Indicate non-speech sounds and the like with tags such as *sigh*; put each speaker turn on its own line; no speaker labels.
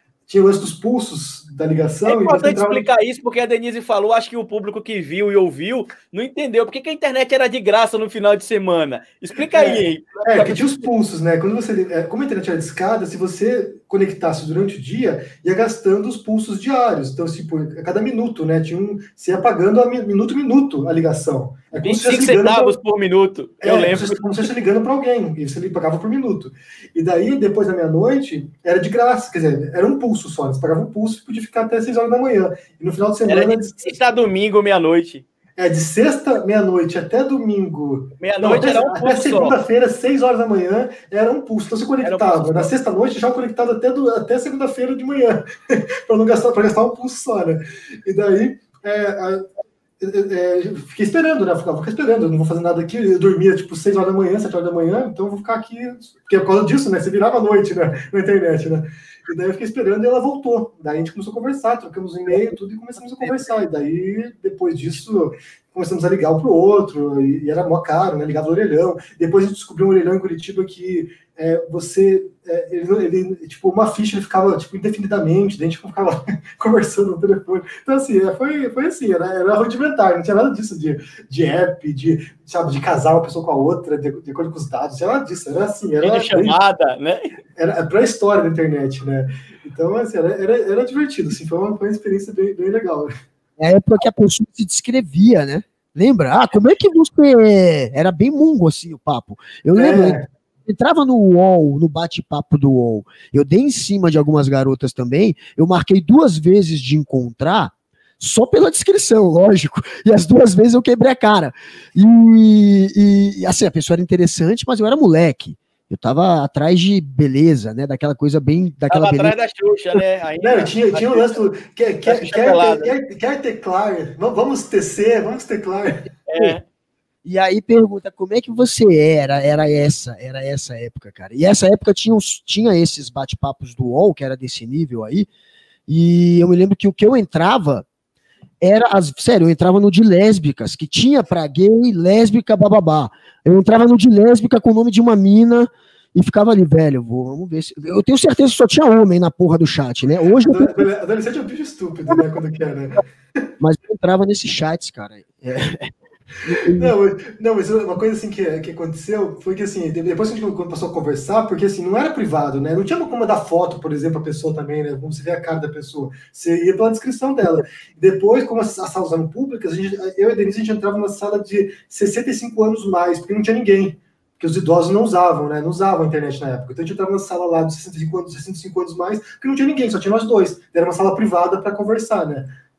tinha o lance dos pulsos da ligação. É
importante entrava... explicar isso, porque a Denise falou, acho que o público que viu e ouviu não entendeu. Por que, a internet era de graça no final de semana? Explica
é,
aí.
É, que tinha os pulsos, né? Quando você. É, como a internet era discada, se você conectasse durante o dia, ia gastando os pulsos diários. Então, tipo, a cada minuto, né? Tinha um. Você ia pagando a minuto minuto a ligação.
É 25 centavos pra... por minuto.
É, eu lembro. Como se você ligando para alguém, e você pagava por minuto. E daí, depois da meia-noite, era de graça, quer dizer, era um pulso só. Você pagava um pulso e podia ficar até 6 horas da manhã. E no final de semana.
Era de sexta a domingo, meia-noite.
É, de sexta, meia-noite até domingo.
Meia-noite era um
pulso. Até segunda-feira, 6 horas da manhã, era um pulso. Então você conectava. Um Na sexta-noite, já conectado até, do, até segunda-feira de manhã. *laughs* para não gastar, para gastar um pulso só, né? E daí. É, é, fiquei esperando, né? Ficava, esperando, eu não vou fazer nada aqui. Eu dormia tipo 6 horas da manhã, 7 horas da manhã, então eu vou ficar aqui. Porque é por causa disso, né? Você virava a noite né? *laughs* na internet, né? E daí eu fiquei esperando e ela voltou. Daí a gente começou a conversar, trocamos e-mail, tudo, e começamos a conversar. E daí, depois disso, começamos a ligar um para o outro, e, e, era mó caro, né? Ligava o orelhão. Depois a gente descobriu um orelhão em Curitiba que é, você. É, ele, ele, tipo, uma ficha ele ficava tipo, indefinidamente, daí a gente ficava *laughs* conversando no telefone. Então, assim, é, foi, foi assim, era, era rudimentar, não tinha nada disso de, de app, de, sabe, de casar uma pessoa com a outra, de, de acordo com os dados, não tinha nada disso, era assim. Era
chamada, né?
Era para a história da internet, né? Então, assim, era, era, era divertido, assim, foi uma, foi uma experiência bem, bem legal.
É a época que a pessoa se descrevia, né? Lembra? Ah, como é que você. Era bem mungo assim o papo. Eu lembro. É. Entrava no UOL, no bate-papo do UOL. Eu dei em cima de algumas garotas também. Eu marquei duas vezes de encontrar, só pela descrição, lógico. E as duas vezes eu quebrei a cara. E, e assim, a pessoa era interessante, mas eu era moleque. Eu tava atrás de beleza, né? Daquela coisa bem. Daquela
tava beleza. atrás da Xuxa, né?
Ainda, Não, tinha, tinha o lance do. Quer, quer, quer, quer, quer teclar, vamos tecer, vamos teclar.
É. E aí pergunta, como é que você era? Era essa, era essa época, cara. E essa época tinha, tinha esses bate-papos do UOL, que era desse nível aí. E eu me lembro que o que eu entrava era as, sério, eu entrava no de lésbicas, que tinha pra gay, lésbica, bababá. Eu entrava no de lésbica com o nome de uma mina e ficava ali, velho, vou, vamos ver se. Eu tenho certeza que só tinha homem na porra do chat, né? Hoje.
Eu... Adolescente é um bicho estúpido, né? Quando quer, né?
Mas eu entrava nesses chats, cara. É.
Não, não, mas uma coisa assim que, que aconteceu foi que assim, depois que a gente passou a conversar, porque assim, não era privado, né? Não tinha como mandar foto, por exemplo, a pessoa também, né? Como você vê a cara da pessoa. Você ia pela descrição dela. Depois, como as, as salas eram públicas, gente, eu e a Denise, a gente entrava numa sala de 65 anos mais, porque não tinha ninguém. Porque os idosos não usavam, né? Não usavam a internet na época. Então a gente entrava na sala lá de 65 anos, 65 anos mais, porque não tinha ninguém, só tinha nós dois. Era uma sala privada para conversar, né?